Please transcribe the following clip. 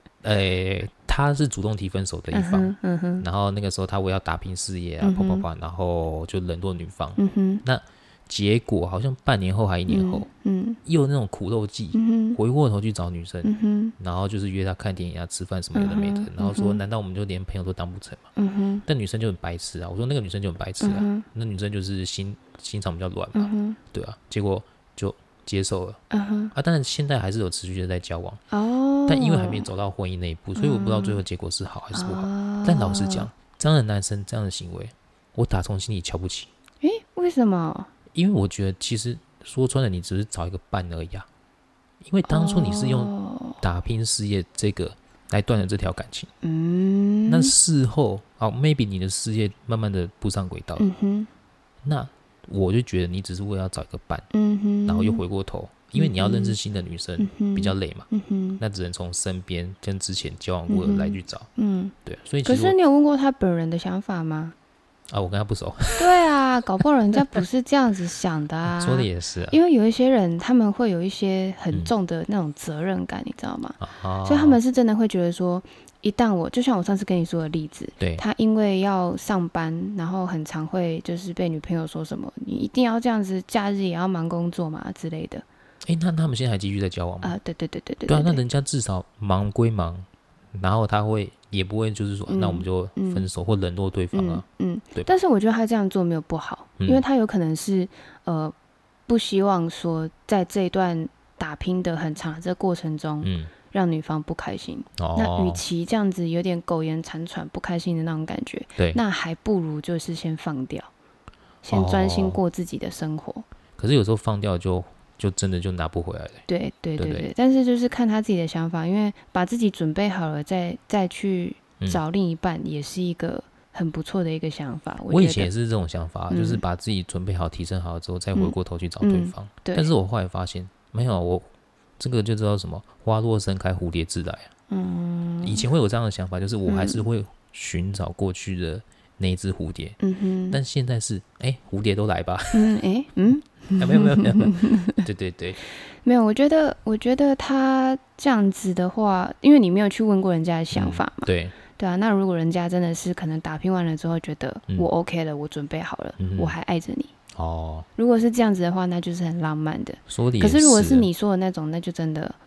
呃，他是主动提分手的一嗯方，哼，嗯哼，然后那个时候他我要打拼事业啊，嗯啪啪哼啪，然后就冷落女方，嗯哼，结果好像半年后还一年后，嗯又有那种苦肉计，嗯哼回过头去找女生，嗯哼然后就是约她看电影啊、吃饭什么有的没的，嗯哼然后说嗯哼难道我们就连朋友都当不成吗？嗯哼但女生就很白痴啊，我说那个女生就很白痴嗯啊，哼那女生就是心心肠比较软嘛，嗯哼对啊，结果就接受了嗯哼啊，但是现在还是有持续的在交往，哦，嗯但因为还没走到婚姻那一步，所以我不知道最后结果是好还是不好。哦但老实讲，，这样的男生这样的行为，我打从心里瞧不起，诶，为什么？因为我觉得其实说穿了，你只是找一个伴而已啊。因为当初你是用哦打拼事业这个来断了这条感情，嗯，那事后啊，maybe 你的事业慢慢的步上轨道，嗯哼那我就觉得你只是为了要找一个伴，嗯哼，然后又回过头，因为你要认识新的女嗯生哼比较累嘛，嗯哼那只能从身边跟之前交往过的来去找，嗯，对，所以可其实是我你有问过他本人的想法吗？啊，我跟他不熟，对啊，搞不好人家不是这样子想的 啊。说的也是啊，因为有一些人他们会有一些嗯很重的那种责任感，你知道吗？啊，所以他们是真的会觉得说，一旦我就像我上次跟你说的例子，对他因为要上班，然后很常会就是被女朋友说什么，你一定要这样子，假日也要忙工作嘛之类的哎，那他们现在还继续在交往吗？啊、对对对对对哦对啊，那对人家至少忙归忙，然后他会也不会就是说，嗯那我们就分手或冷落对方嗯啊，嗯对吧，但是我觉得他这样做没有不好，嗯因为他有可能是呃不希望说在这一段打拼的很长的这个过程中，嗯，让女方不开心。那与哦，其这样子有点苟延残喘、不开心的那种感觉，对，那还不如就是先放掉，先专心哦过自己的生活。可是有时候放掉就就真的就拿不回来了，对对对对对对，但是就是看他自己的想法，因为把自己准备好了，再再去嗯找另一半，也是一个很不错的一个想法。我以觉前得也是这种想法，啊就是嗯把自己准备好、提升好之后，再回嗯过头去找对嗯方。对，但是我后来发现，没有啊我这个就知道什么花落盛开，蝴蝶自来啊。嗯以前会有这样的想法，就是我还是嗯会寻找过去的那一只蝴蝶，嗯哼，但现在是哎、蝴蝶都来吧，嗯诶嗯啊、没有没有没有，没 有对对对，没有，我觉得我觉得他这样子的话，因为你没有去问过人家的想法嘛，嗯对，对啊，那如果人家真的是可能打拼完了之后觉得嗯我 OK 了，我准备好了，嗯哼我还爱着你，哦，如果是这样子的话，那就是很浪漫的。说的也可是如果是啊你说的那种，那就真的